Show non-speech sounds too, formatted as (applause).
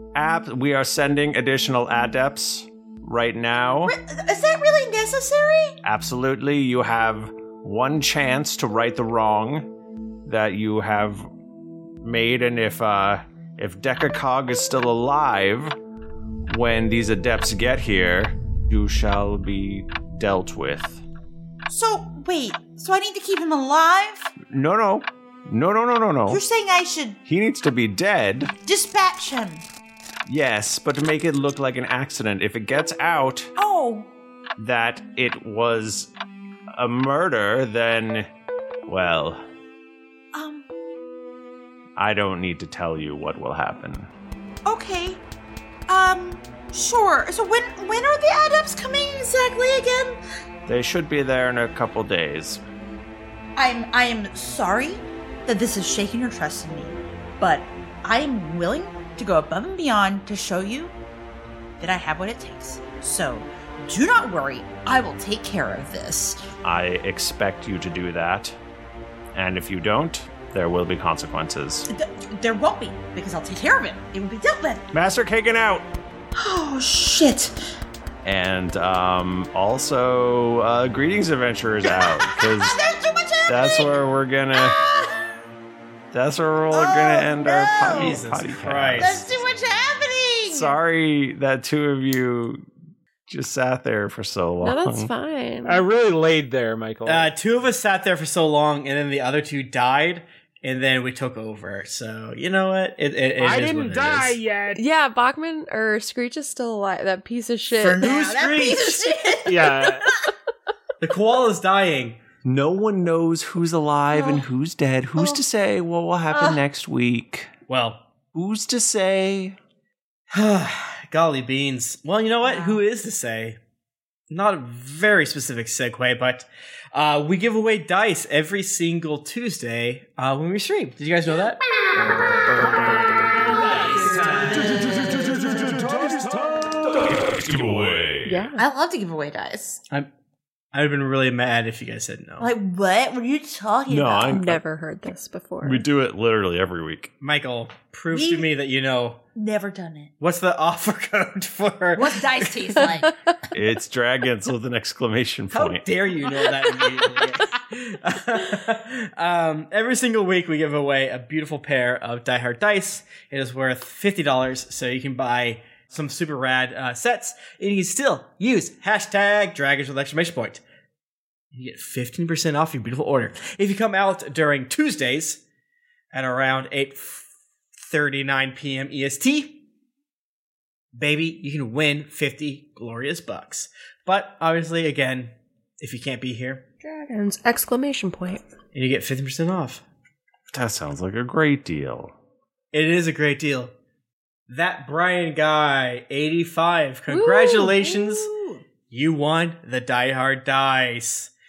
App, we are sending additional adepts right now. Is that really necessary? Absolutely, you have one chance to right the wrong that you have made, and if uh, if Decacog is still alive when these adepts get here, you shall be dealt with. So wait. So I need to keep him alive. No, no, no, no, no, no, no. You're saying I should He needs to be dead. dispatch him? Yes, but to make it look like an accident. If it gets out Oh, that it was a murder, then, well, um, I don't need to tell you what will happen. okay. Um, sure. So when when are the adepts coming exactly again? They should be there in a couple days. I'm I am sorry that this is shaking your trust in me, but I am willing to go above and beyond to show you that I have what it takes. So do not worry, I will take care of this. I expect you to do that. And if you don't, there will be (laughs) consequences. Th- there won't be, because I'll take care of it. It will be dealt with. Master Kagan out! Oh shit. And um, also, uh, greetings, adventurers out. Because that's where we're gonna. That's where we're gonna end our potty, Jesus potty Christ. cast. Too much happening. Sorry that two of you just sat there for so long. fine. I really laid there, Michael. Uh, two of us sat there for so long, and then the other two died, and then we took over. So you know what? It, it, it I is what didn't it die is. yet. Yeah, Bachman or Screech is still alive. That piece of shit. For now, that piece of shit. yeah. The koala's dying. No one knows who's alive and who's dead. Who's to say what will happen Oh. next week? (laughs) Well, who's to say? (sighs) Golly beans. Well, you know what? Who is to say? Not a very specific segue, but uh, we give away dice every single Tuesday uh, when we stream. Did you guys know that? Yeah. I love to give away dice. I'm, I'd have been really mad if you guys said no. Like what? What are you talking No, about? I'm- I've never heard this before. do it literally every week. Michael, prove We- to me that you know. Never done it. What's the (laughs) offer code for? What's (laughs) dice taste like? It's dragons with an exclamation How point. dare you know that immediately? um, every single week, we give away a beautiful pair of Die Hard dice. It is worth $50, so you can buy some super rad uh, sets. And you can still use hashtag dragons with exclamation point. You get 15% off your beautiful order. If you come out during Tuesdays at around 8.39 p.m. EST, E baby, you can win 50 glorious bucks. But obviously, again, if you can't be here, Dragons! Exclamation point. and you get 50% off. That sounds like a great deal. It is a great deal. That Brian guy, 85. Congratulations. You won the Die Hard Dice.